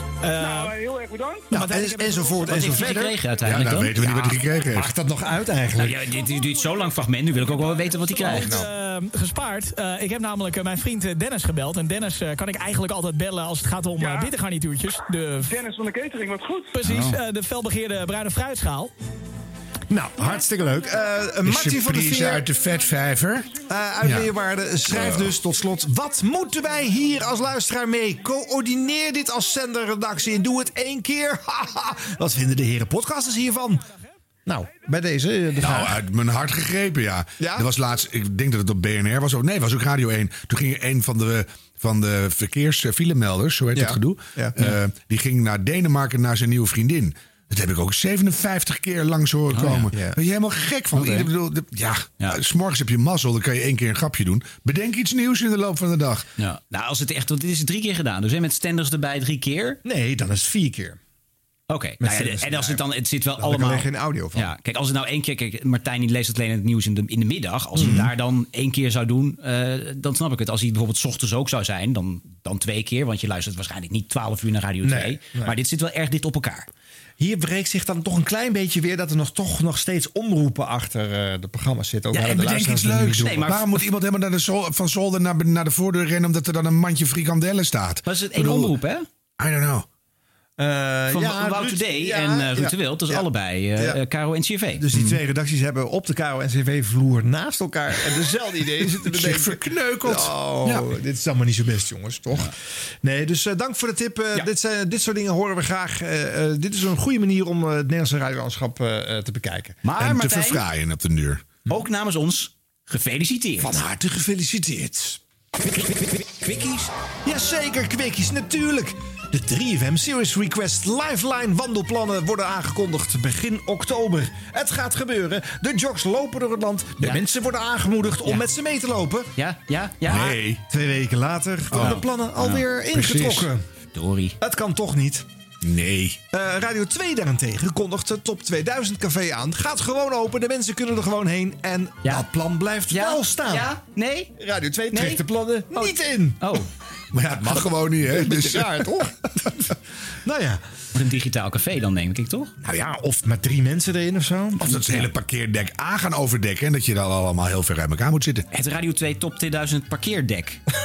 Eh, nou, eh, heel erg bedankt. Nou, en, enzovoort Wat en zo heeft hij verder. gekregen uiteindelijk ja, dan? weten we niet wat hij gekregen heeft. Maakt dat nog uit eigenlijk? Nou, ja, dit, dit duurt zo lang fragment, nu wil ik ook wel weten wat hij krijgt. Eh, gespaard. Eh, ik heb namelijk mijn vriend Dennis gebeld. En Dennis kan ik eigenlijk altijd bellen als het gaat om Ja. bittergarnituurtjes. De, Dennis van de catering, wat goed. precies, Oh. eh, de felbegeerde bruine fruitschaal. Nou, hartstikke leuk. Eh Martin van der surprise Veer uit de vetvijver. eh, uit Ja. Leeuwarden schrijft dus tot slot... Wat moeten wij hier als luisteraar mee? Coördineer dit als zenderredactie en doe het één keer. Wat vinden de heren podcasters hiervan? Nou, bij deze eh, de Nou, uit mijn hart gegrepen, ja. Ja? Er was laatst, ik denk dat het op BNR was. Of nee, was ook Radio 1. Toen ging een van de, van de verkeersfilemelders, zo heet Ja. het gedoe. Ja. die ging naar Denemarken naar zijn nieuwe vriendin. Dat heb ik ook 57 keer langs horen Oh, ja. komen. Ja. Daar ben je helemaal gek van. Ik bedoel, de- ja, Ja. s'morgens heb je mazzel, dan kan je één keer een grapje doen. Bedenk iets nieuws in de loop van de dag. Ja. Nou, als het echt, want dit is drie keer gedaan. Dus hè, met stenders erbij drie keer. Nee, dan is het vier keer. Oké. Nou ja, en als het dan, het zit wel ik allemaal. alleen geen audio van. Ja, kijk, als het nou één keer, kijk, Martijn die leest het alleen het nieuws in de, in de middag. Als Mhm. hij daar dan één keer zou doen, eh, dan snap ik het. Als hij bijvoorbeeld 's ochtends ook zou zijn, dan, dan twee keer. Want je luistert waarschijnlijk niet 12 uur naar Radio 2. Nee, nee. Maar dit zit wel erg dicht op elkaar. Hier breekt zich dan toch een klein beetje weer... dat er nog, toch nog steeds omroepen achter eh, de programma's zitten. Ook Ja, en de bedenk iets leuks. maar- Waarom moet iemand helemaal naar de zol- van zolder naar, naar de voordeur rennen... omdat er dan een mandje frikandellen staat? Maar is het één bedoel, omroep, hè? I don't know. Eh, Van ja, Wouter Ruud- D. ja, en eh Ruud ja. de Wild. Dat is Ja. allebei eh Ja. eh, Caro en CV. Dus die twee redacties hebben op de KRO en CV-vloer naast elkaar... en dezelfde ideeën zitten te Zich denken. verkneukeld. Oh, Ja. dit is allemaal niet zo best, jongens, toch? Nee, dus eh, dank voor de tip. Dit, zijn, dit soort dingen horen we graag. Eh, eh, dit is een goede manier om het Nederlandse radiolandschap te bekijken. Maar en te Martijn, verfraaien op de deur. ook namens ons, gefeliciteerd. Van harte gefeliciteerd. Quickies? Jazeker, kwikkies, natuurlijk. De 3FM Series Request Lifeline wandelplannen worden aangekondigd begin oktober. Het gaat gebeuren. De jogs lopen door het land. De Ja. mensen worden aangemoedigd om met ze mee te lopen. Ja, ja, ja. Nee. Twee weken later worden de plannen alweer ingetrokken. Dory. Het kan toch niet. Nee. Eh, Radio 2 daarentegen kondigt het Top 2000 café aan. Gaat gewoon open, de mensen kunnen er gewoon heen. En Ja. dat plan blijft Ja? wel staan. Ja? Nee? Radio 2 Nee? trekt de plannen niet in. Oh, Maar ja, het mag gewoon niet, hè? Dus, raar, toch? nou ja. een digitaal café dan, denk ik, toch? Nou ja, of met drie mensen erin of zo. Of dat ze het hele parkeerdek A gaan overdekken... en dat je dan allemaal heel ver uit elkaar moet zitten. Het Radio 2 Top 2000 parkeerdek.